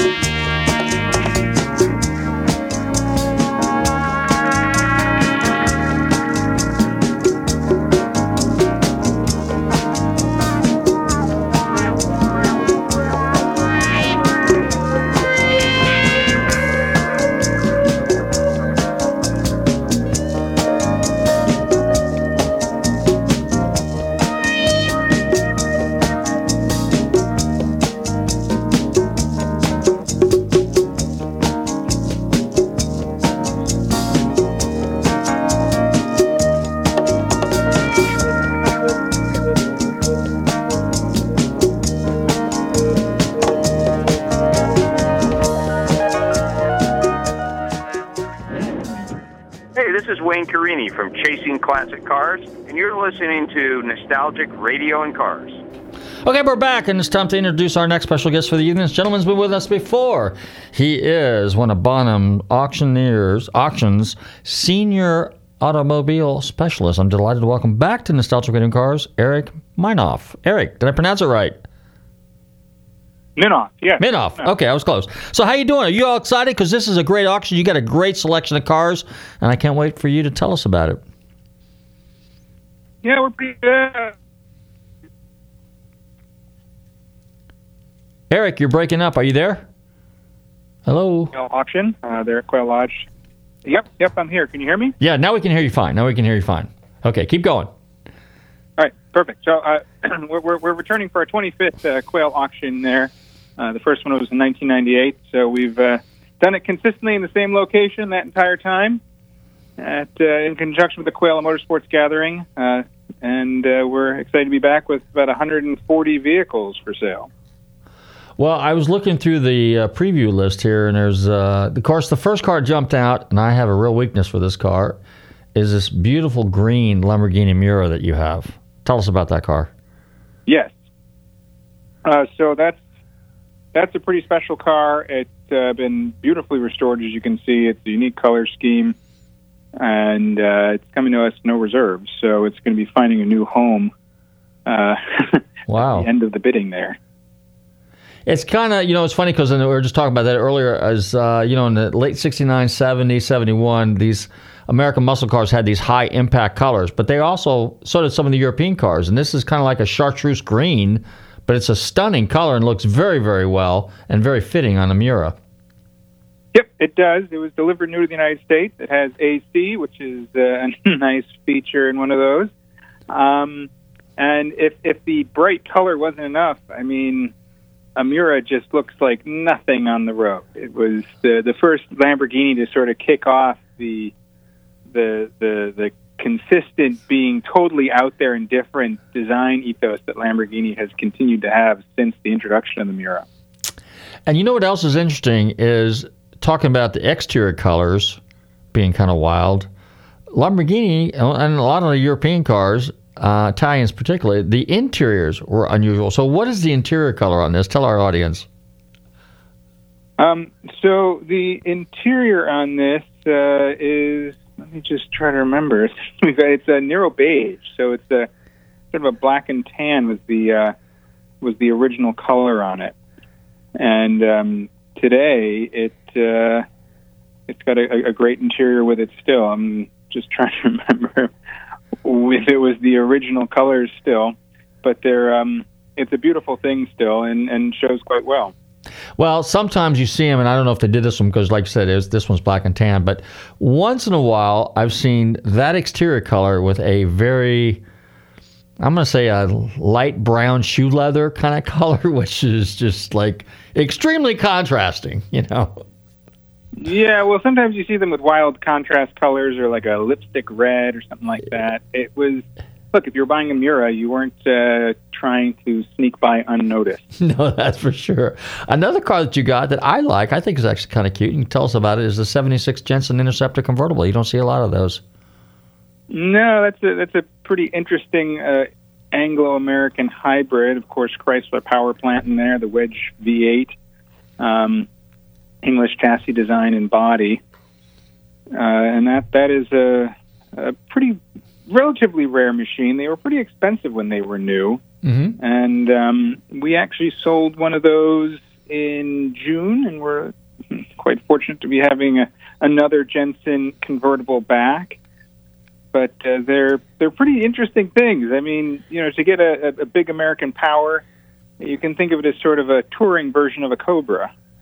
Wayne Carini from Chasing Classic Cars, and you're listening to Nostalgic Radio and Cars. Okay, we're back, and it's time to introduce our next special guest for the evening. This gentleman's been with us before. He is one of Bonham Auctioneers Auctions senior automobile specialist. I'm delighted to welcome back to Nostalgic Radio and Cars, Eric Minoff. Eric, did I pronounce it right? Minoff, yeah. Minoff. Okay, I was close. So how you doing? Are you all excited? Because this is a great auction. You got a great selection of cars, and I can't wait for you to tell us about it. Yeah, we're pretty good. Eric, you're breaking up. Are you there? Hello. Auction. Uh, there at Quail Lodge. Yep, yep, I'm here. Can you hear me? Yeah, now we can hear you fine. Now we can hear you fine. Okay, keep going. All right, perfect. So uh, we're, we're, we're returning for our 25th uh, quail auction there. Uh, the first one was in 1998, so we've uh, done it consistently in the same location that entire time, at uh, in conjunction with the Quail and Motorsports Gathering, uh, and uh, we're excited to be back with about 140 vehicles for sale. Well, I was looking through the preview list here, and there's, of course, the first car jumped out, and I have a real weakness for this car, is this beautiful green Lamborghini Miura that you have. Tell us about that car. Yes. Uh, so that's that's a pretty special car. It's uh, been beautifully restored, as you can see. It's a unique color scheme, and uh, it's coming to us no reserves. So it's going to be finding a new home. Uh, wow. at the end of the bidding there. It's kind of, you know, it's funny because we were just talking about that earlier. As, uh, you know, in the late 69, 70, 71, these American muscle cars had these high impact colors, but they also, so did some of the European cars. And this is kind of like a chartreuse green, but it's a stunning color and looks very, very well and very fitting on a Miura. Yep, it does. It was delivered new to the United States. It has AC, which is uh, a nice feature in one of those. Um, and if if the bright color wasn't enough, I mean, a Miura just looks like nothing on the road. It was the the first Lamborghini to sort of kick off the the the the consistent being totally out there and different design ethos that Lamborghini has continued to have since the introduction of the Miura. And you know what else is interesting is talking about the exterior colors being kind of wild. Lamborghini and a lot of the European cars, uh, Italians particularly, the interiors were unusual. So, what is the interior color on this? Tell our audience. Um, so the interior on this uh, is let me just try to remember. It's a Nero beige, so it's a sort of a black and tan was the uh, was the original color on it, and um, today it uh, it's got a, a great interior with it still. I'm just trying to remember if it was the original colors still, but they're um, it's a beautiful thing still and, and shows quite well. Well, sometimes you see them, and I don't know if they did this one because, like I said, was, this one's black and tan. But once in a while, I've seen that exterior color with a very, I'm going to say a light brown shoe leather kind of color, which is just like extremely contrasting, you know. Yeah, well, sometimes you see them with wild contrast colors or like a lipstick red or something like that. It was look if you're buying a Miura, you weren't uh, trying to sneak by unnoticed. No, that's for sure. Another car that you got that I like, I think is actually kind of cute. You can tell us about it. Is the '76 Jensen Interceptor convertible. You don't see a lot of those. No, that's a that's a pretty interesting uh, Anglo-American hybrid. Of course, Chrysler power plant in there, the Wedge V8, um, English chassis design and body, uh, and that that is a, a pretty relatively rare machine. They were pretty expensive when they were new, mm-hmm. and um, we actually sold one of those in June, and we're quite fortunate to be having a, another Jensen convertible back. But uh, they're they're pretty interesting things. I mean, you know, to get a, a big American power, you can think of it as sort of a touring version of a Cobra.